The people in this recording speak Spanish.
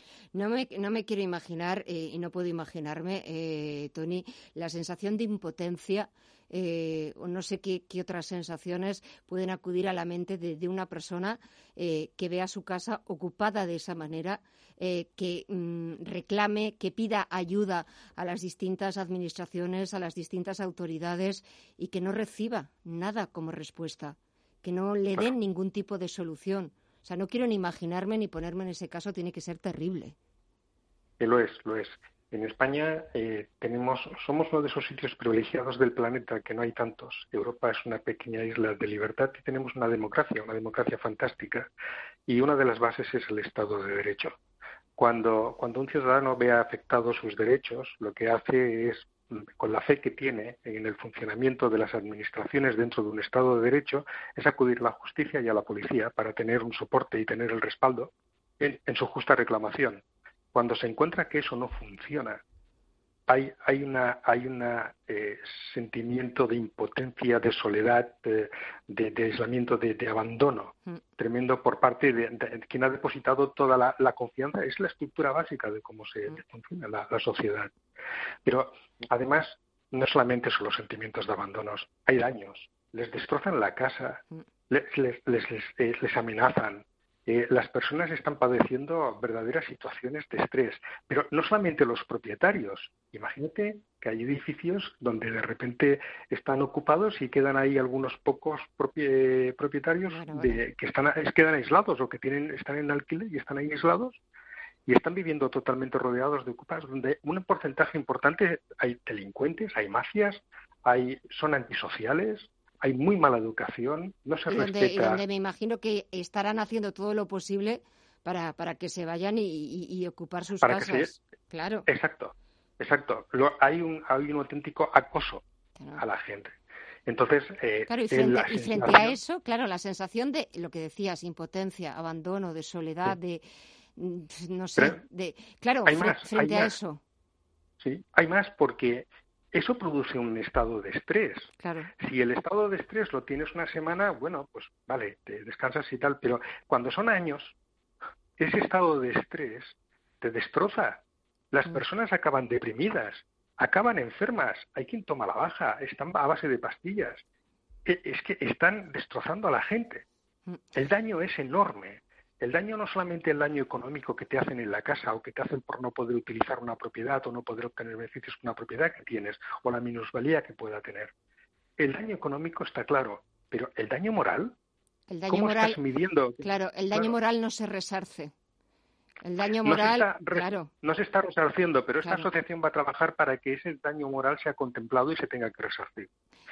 No me, no me quiero imaginar, y no puedo imaginarme, eh, Tony, la sensación de impotencia eh, o no sé qué, otras sensaciones pueden acudir a la mente de, una persona eh, que vea su casa ocupada de esa manera, eh, que mm, reclame, que pida ayuda a las distintas administraciones, a las distintas autoridades y que no reciba nada como respuesta, que no le den ningún tipo de solución. O sea, no quiero ni imaginarme ni ponerme en ese caso, tiene que ser terrible. Lo es, lo es. En España eh, tenemos, somos uno de esos sitios privilegiados del planeta que no hay tantos. Europa es una pequeña isla de libertad y tenemos una democracia, una democracia fantástica. Y una de las bases es el Estado de Derecho. Cuando, cuando un ciudadano ve afectados sus derechos, lo que hace es, con la fe que tiene en el funcionamiento de las administraciones dentro de un Estado de Derecho, es acudir a la justicia y a la policía para tener un soporte y tener el respaldo en su justa reclamación cuando se encuentra que eso no funciona, hay, hay una hay una eh, sentimiento de impotencia, de soledad, de, aislamiento, de, abandono mm. tremendo por parte de, quien ha depositado toda la, confianza. Es la estructura básica de cómo se mm. funciona la, la, sociedad. Pero además no solamente son los sentimientos de abandonos, hay daños les destrozan la casa, mm. les, les, les, les amenazan, eh, las personas están padeciendo verdaderas situaciones de estrés, pero no solamente los propietarios. Imagínate que hay edificios donde de repente están ocupados y quedan ahí algunos pocos propietarios De, que están, quedan aislados o que tienen, están en alquiler y están ahí aislados y están viviendo totalmente rodeados de ocupados, donde un porcentaje importante hay delincuentes, hay mafias, hay, son antisociales, hay muy mala educación, no se y donde, respeta. Y donde me imagino que estarán haciendo todo lo posible para, para que se vayan y, ocupar sus casas. Claro. Exacto, exacto. hay, un, hay un auténtico acoso a la gente. Entonces, eh, claro, y frente, a eso, claro, la sensación de lo que decías, impotencia, abandono, de soledad, de mm, no sé, de claro, frente a eso. Sí, hay más porque eso produce un estado de estrés. Si el estado de estrés lo tienes una semana, bueno, pues vale, te descansas y tal, pero cuando son años, ese estado de estrés te destroza. Las mm. personas acaban deprimidas, acaban enfermas, hay quien toma la baja, están a base de pastillas. E, es que están destrozando a la gente. Mm. El daño es enorme. El daño no solamente el daño económico que te hacen en la casa o que te hacen por no poder utilizar una propiedad o no poder obtener beneficios con una propiedad que tienes o la minusvalía que pueda tener. El daño económico está claro, pero el daño moral, el daño ¿cómo moral, estás midiendo? Claro, el daño moral no se resarce. El daño moral, no se está, claro. No se está resarciendo, pero esta asociación va a trabajar para que ese daño moral sea contemplado y se tenga que resarcir.